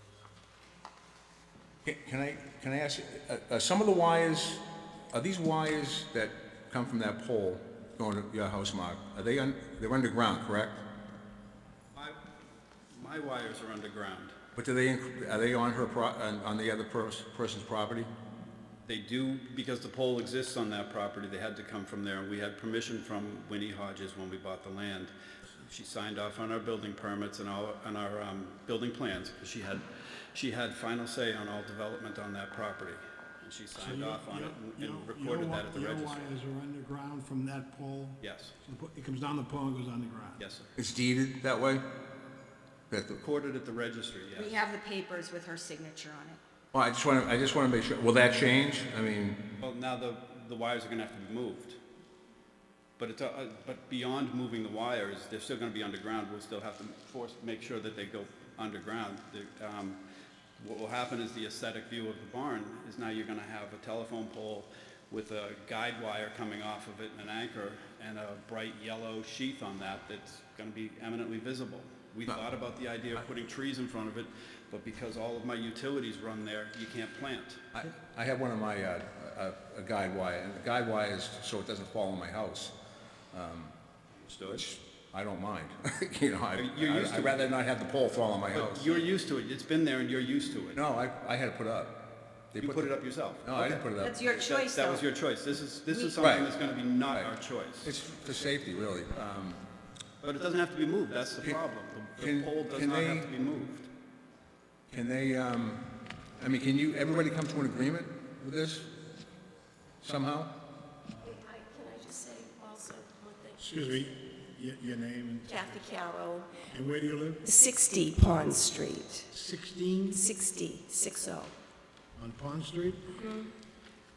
can I, can I ask, you, uh, uh, some of the wires, are these wires that come from that pole going to your house, Mark, are they, un- they're underground, correct? My, my wires are underground. But do they, inc- are they on her, pro- on on the other pers- person's property? They do, because the pole exists on that property, they had to come from there. We had permission from Winnie Hodges when we bought the land. She signed off on our building permits and all, on our, um, building plans, because she had, she had final say on all development on that property. And she signed off on it and- and recorded that at the Your registry. wires are underground from that pole? Yes, So the po- It comes down the pole and goes underground? yes, sir. It's deeded that way? That the, Recorded at the registry, yes. We have the papers with her signature on it. well, I just want to, I just want to make sure, will that change? I mean, Well, now the, the wires are gonna have to be moved. But it's, uh, but beyond moving the wires, they're still gonna be underground, we'll still have to force, make sure that they go underground. The, um, What will happen is the aesthetic view of the barn is now you're gonna have a telephone pole with a guide wire coming off of it and an anchor and a bright yellow sheath on that that's gonna be eminently visible. We thought about the idea of putting trees in front of it, but because all of my utilities run there, you can't plant. I, I have one of my, uh, uh, a guide wire, and the guide wire is so it doesn't fall on my house. um, Understood? I don't mind, you know, I, You're I- used to I'd it. rather not have the pole fall on my But house. You're used to it, it's been there and you're used to it. Oh, No, I, I had it put up. They You put it the- up yourself. No, I didn't put it up. That's your That- choice, That though. was your choice, this is, this is Right. something that's gonna be not Right. our choice. It's for safety, really. Um, But it doesn't have to be moved, that's the problem. The- The can- pole does can not they- have to be moved. Can they, um, I mean, can you, everybody come to an agreement with this somehow? I- Can I just say also one thing? Excuse me, y- your name Kathy Carroll, and- and where do you live? 60 Pond Street, oh. 16 60, 60. on Pond Street?